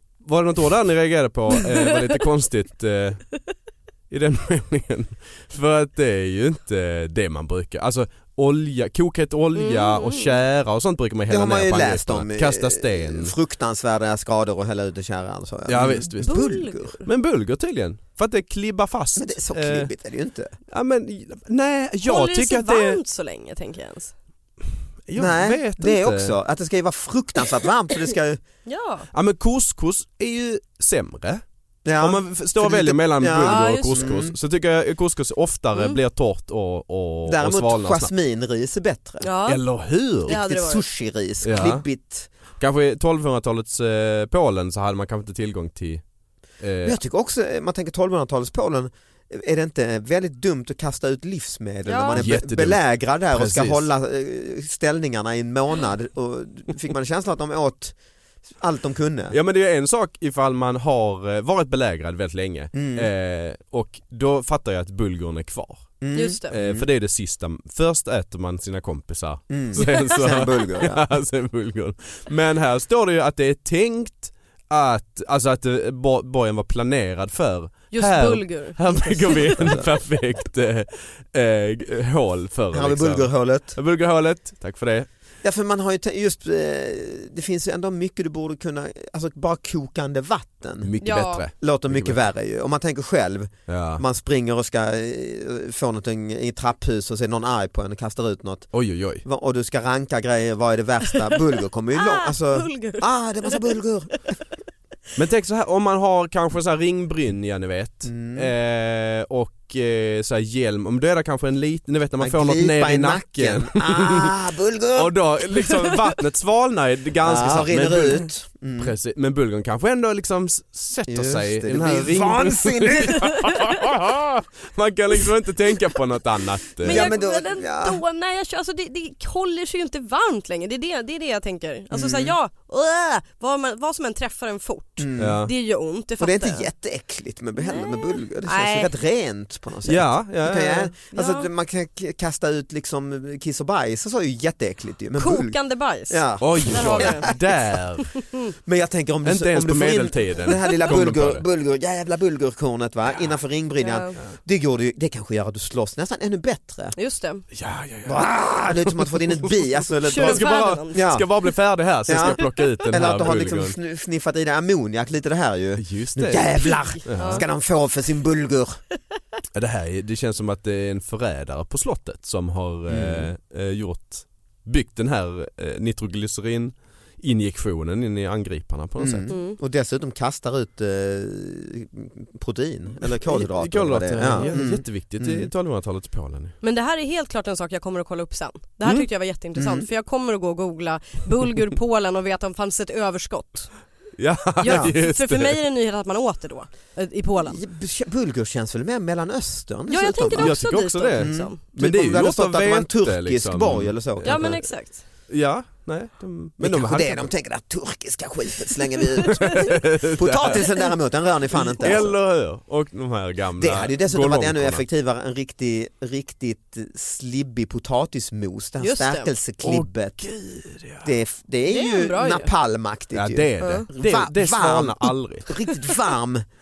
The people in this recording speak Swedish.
Var det något ord där ni reagerade på? Eh, det var lite konstigt eh, i den meningen. För att det är ju inte det man brukar, alltså olja, kokhet olja och tjära och sånt brukar man Mm. Det hälla har man ner ju på läst angriparna. om. eh, Kasta sten. Fruktansvärda skador och hälla ut i kärran så. Ja, visst, visst. Bulgur. Men bulgur tydligen, för att det klibbar fast. Men det är så Eh, klibbigt är det ju inte. ja, men, nej, jag Håller det tycker sig att det är... varmt så länge tänker jag ens? Jag Nej, vet det inte. är också. Att det ska ju vara fruktansvärt varmt så det ska ju... Ja. Ja men couscous är ju sämre. Ja. Om man f- står För och det är väljer lite- mellan ja, bulgur och just det. couscous Mm. så tycker jag couscous oftare Mm. blir torrt och, och, och Däremot svalnar snabbt. jasminris är bättre. ja. Eller hur? Ja. hade Riktigt det varit. sushiris, Ja. klibbigt. Kanske i 1200-talets eh, Polen så hade man kanske inte tillgång till eh, Men Jag tycker också, eh, man tänker 1200-talets Polen, är det inte väldigt dumt att kasta ut livsmedel Ja. när man är be- Jättedumt. belägrad där och Precis. ska hålla eh, ställningarna i en månad? Och fick man känslan att de åt allt de kunde? Ja men det är en sak ifall man har eh, varit belägrad väldigt länge Mm. eh, och då fattar jag att bulgurn är kvar. just det. Eh, för det är det sista, först äter man sina kompisar, Mm. sen så Sen bulgur, ja. Ja, sen bulgur. Men här står det ju att det är tänkt att, alltså att eh, bo- borgen var planerad för Just här, bulgur. Här bygger vi en perfekt eh, eh, hål för liksom. Här har vi bulgurhålet. Bulgurhålet, tack för det. Ja för man har ju te- just, eh, det finns ju ändå mycket du borde kunna, alltså bara kokande vatten Mycket Ja. bättre. låter mycket, Mm. Mycket värre ju. Om man tänker själv, Ja. man springer och ska eh, få någonting i trapphus och så är någon arg på en och kastar ut något. Oj oj oj. Va- Och du ska ranka grejer, vad är det värsta? Bulgur kommer ju långt, alltså, Bulgur. ah det är massa bulgur. Men tänk så här, om man har kanske så här ringbrynja ni vet Mm. eh, och eh, så här hjälm, om det är det kanske en liten, ni vet när man, får något glipar ner i nacken. Ah, bulgur! Och då liksom vattnet svalnar ju ganska ah, snabbt. men rinner bul- ut. Mm. Precis, men bulgurn kanske ändå liksom s- sätter Just sig det, i det den här blir vansinnigt. Man kan liksom inte tänka på något annat. eh. Men, Ja, jag, men men, då- ändå, ja. nej, jag, kör- alltså, det, det håller sig ju inte varmt längre, det är det, det, är det jag tänker. Alltså såhär, Mm. ja, äh, vad, man, vad som än träffar en fort, Ja. det gör ont, det Och det fattar är inte jag. jätteäckligt med, heller med bulgur, det känns ju Nej. rätt rent på något sätt. Ja, ja, Det kan ja, jag, ja. alltså, Ja. det- Man kan k- kasta ut liksom kiss och bajs och så är ju jätteäckligt ju. Men, bulg- Kokande bajs. ja. Oj, Där har vi oj, det. där. men jag tänker om du, Inte ens om du på får in medeltiden. Det här lilla kom de på bulgur, det. bulgur, jävla bulgurkornet va, innanför ringbrynjan. Ja. Det, går du, det kanske gör att du slåss nästan ännu bättre. Just det. Ja, ja, ja. Ah, det är som att få in ett bi. Alltså, eller, Kör Man ska bara, Ferdinand. Ja. ska bara bli färdig här, sen ska Ja. jag plocka ut den eller här att du har bulgurn. liksom snu- sniffat i dig ammoniak, lite det här ju. Just Nu det. jävlar ska de få för sin bulgur. Ja, Det, här, är- det känns som att det är en förrädare på slottet som har Mm. eh, eh, gjort, byggt den här eh, nitroglycerin injektionen in i angriparna på något Mm. sätt. Mm. Och dessutom kastar ut eh, protein, eller kolhydrater. eller vad det Kolhydrater, är. ja. Ja. Mm. Jätteviktigt i Mm. 1200-talets Polen. Men det här är helt klart en sak jag kommer att kolla upp sen. Det här Mm. tyckte jag var jätteintressant Mm. för jag kommer att gå och googla Bulgur Polen och veta om det fanns ett överskott. Ja, Ja, just för, för mig det. är det en nyhet att man åt det då, eh, i Polen. Mm. Bulgur känns väl mer Mellanöstern? Ja jag tänker va? det Jag också tycker också dit då, det. liksom. Men det är om ju det hade gjort stått av att det var en vete, turkisk liksom. borg eller så. Ja men exakt. Ja, nej. De, Men det kanske hade det de kanske- tänker, det här turkiska skiten slänger vi ut. Potatisen däremot, den rör ni fan inte. alltså. Eller hur? Och de här gamla Det hade ju dessutom varit ännu golonkorna. effektivare än riktig, riktigt slibbig potatismos, det här Just det. stärkelseklibbet. det, är, f- det är Det är en ju bra idé. napalmaktigt Ja ju. det är det. Mm. Det, Va- det varm. svalnar aldrig. Riktigt varm.